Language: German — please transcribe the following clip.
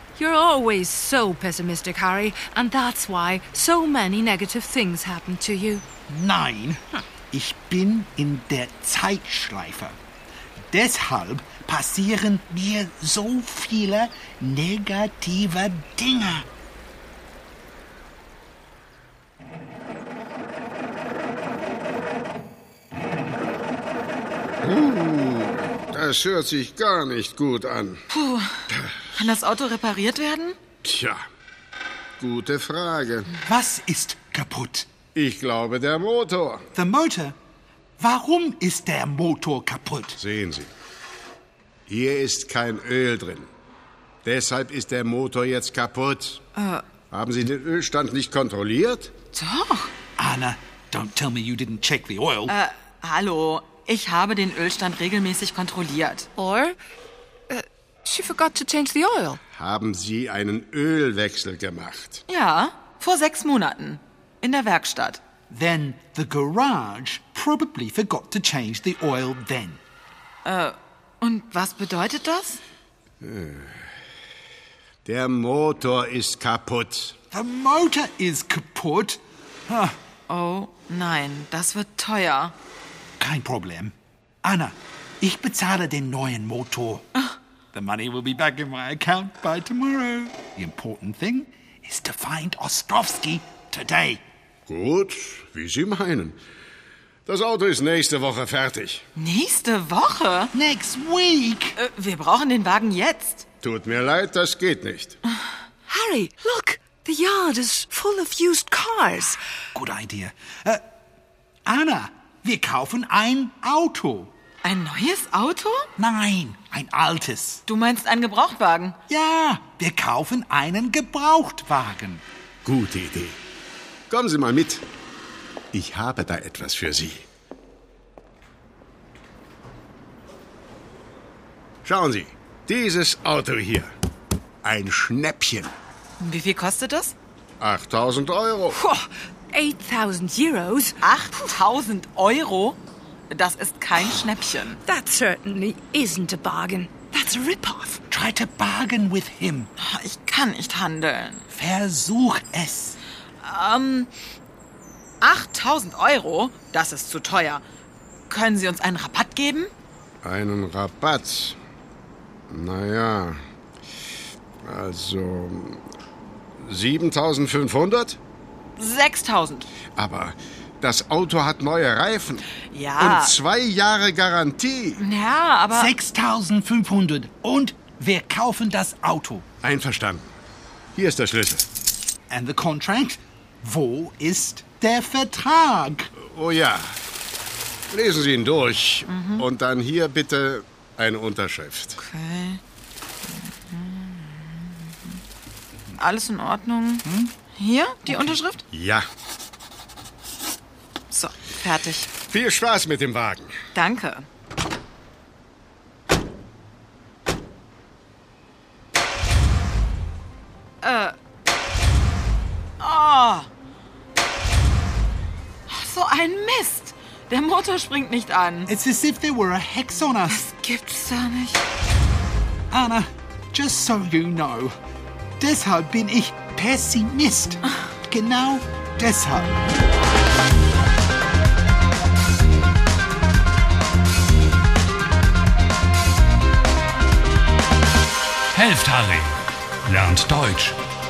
You're always so pessimistic, Harry, and that's why so many negative things happen to you. Nein, ich bin in der Zeitschleife. Deshalb passieren mir so viele negative Dinge. Das hört sich gar nicht gut an. Kann das Auto repariert werden? Tja, gute Frage. Was ist kaputt? Ich glaube, der Motor. Der Motor? Warum ist der Motor kaputt? Sehen Sie, hier ist kein Öl drin. Deshalb ist der Motor jetzt kaputt. Haben Sie den Ölstand nicht kontrolliert? Doch. Anna, don't tell me you didn't check the oil. Hallo, ich habe den Ölstand regelmäßig kontrolliert. Oh. Or uh, she forgot to change the oil. Haben Sie einen Ölwechsel gemacht? Ja, vor sechs Monaten. In der Werkstatt. Then the garage probably forgot to change the oil then. Und was bedeutet das? Der Motor ist kaputt. The motor is kaputt. Oh nein, das wird teuer. Kein Problem. Anna, ich bezahle den neuen Motor. The money will be back in my account by tomorrow. The important thing is to find Ostrovsky today. Gut, wie Sie meinen. Das Auto ist nächste Woche fertig. Nächste Woche? Next week! Äh, wir brauchen den Wagen jetzt. Tut mir leid, das geht nicht. Harry, look! The yard is full of used cars. Good idea. Äh, Anna, wir kaufen ein Auto. Ein neues Auto? Nein, ein altes. Du meinst einen Gebrauchtwagen? Ja, wir kaufen einen Gebrauchtwagen. Gute Idee. Kommen Sie mal mit. Ich habe da etwas für Sie. Schauen Sie, dieses Auto hier. Ein Schnäppchen. Wie viel kostet das? 8000 Euro. 8,000 euros? 8000 Euro? Das ist kein Schnäppchen. That certainly isn't a bargain. That's a ripoff. Try to bargain with him. Ich kann nicht handeln. Versuch es. 8000 Euro? Das ist zu teuer. Können Sie uns einen Rabatt geben? Einen Rabatt. Naja. Also. 7500? 6000. Aber das Auto hat neue Reifen. Ja. Und zwei Jahre Garantie. Ja, aber 6500 und wir kaufen das Auto. Einverstanden. Hier ist der Schlüssel. And the contract? Wo ist der Vertrag? Oh ja. Lesen Sie ihn durch. Und dann hier bitte eine Unterschrift. Okay. Alles in Ordnung. Hier, die Unterschrift? Ja. So, fertig. Viel Spaß mit dem Wagen. Danke. Äh. Oh. So ein Mist. Der Motor springt nicht an. It's as if there were a hex on us. Das gibt's da nicht. Anna, just so you know. Deshalb bin ich Pessimist. Genau deshalb. Helft Harry. Lernt Deutsch.